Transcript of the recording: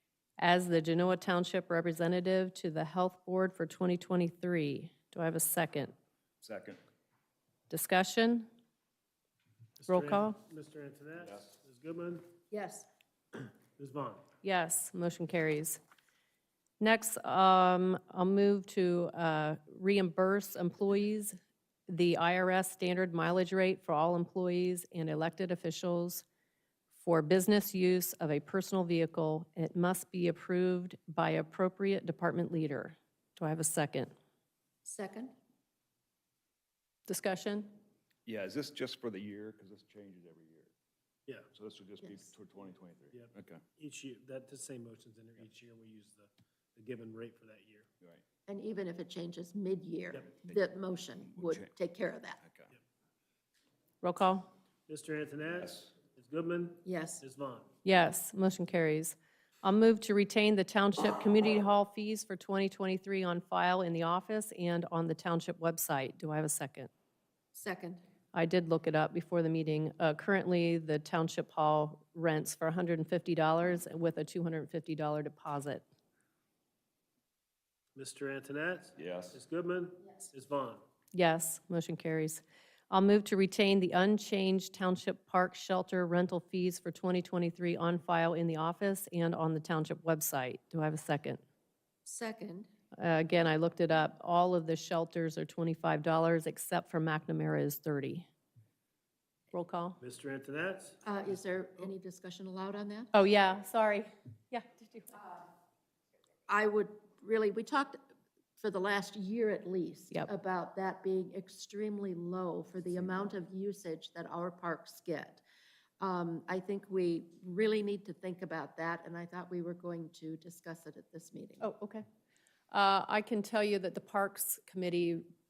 as the Genoa Township Representative to the Health Board for 2023. Do I have a second? Second. Discussion? Mr. Roll An- call. Mr. Antoinette? Yes. Ms. Goodman? Yes. Ms. Vaughn? Yes, motion carries. Next, um, I'll move to uh, reimburse employees the IRS standard mileage rate for all employees and elected officials for business use of a personal vehicle. It must be approved by appropriate department leader. Do I have a second? Second? Discussion? Yeah, is this just for the year? Because this changes every year. Yeah, So this would just be Yes. for 2023? Yep. Okay, each year, that, the same motion's in there each year. We use the, the given rate for that year. right, And even if it changes mid-year, Yep. the motion would change. take care of that. okay. Roll call? Mr. Antoinette? Yes. Ms. Goodman? Yes, Ms. Vaughn? Yes, motion carries. I'll move to retain the Township Community Hall fees for 2023 on file in the office and on the Township website. Do I have a second? second. I did look it up before the meeting. Uh, Currently, the Township Hall rents for $150 with a $250 deposit. Mr. Antoinette? Yes. Ms. Goodman? Yes. Ms. Vaughn? Yes, motion carries. I'll move to retain the unchanged Township Park Shelter rental fees for 2023 on file in the office and on the Township website. Do I have a second? Second, Uh, Again, I looked it up. All of the shelters are twenty-five dollars, except for McNamara is thirty. Roll call. Mr. Antoinette? uh, is there any discussion allowed on that? Oh, yeah, sorry. Yeah. did you- I would really, we talked for the last year at least Yep. about that being extremely low for the amount of usage that our parks get. Um, I think we really need to think about that, and I thought we were going to discuss it at this meeting. Oh, okay. Uh, I can tell you that the Parks Committee Mm-hmm.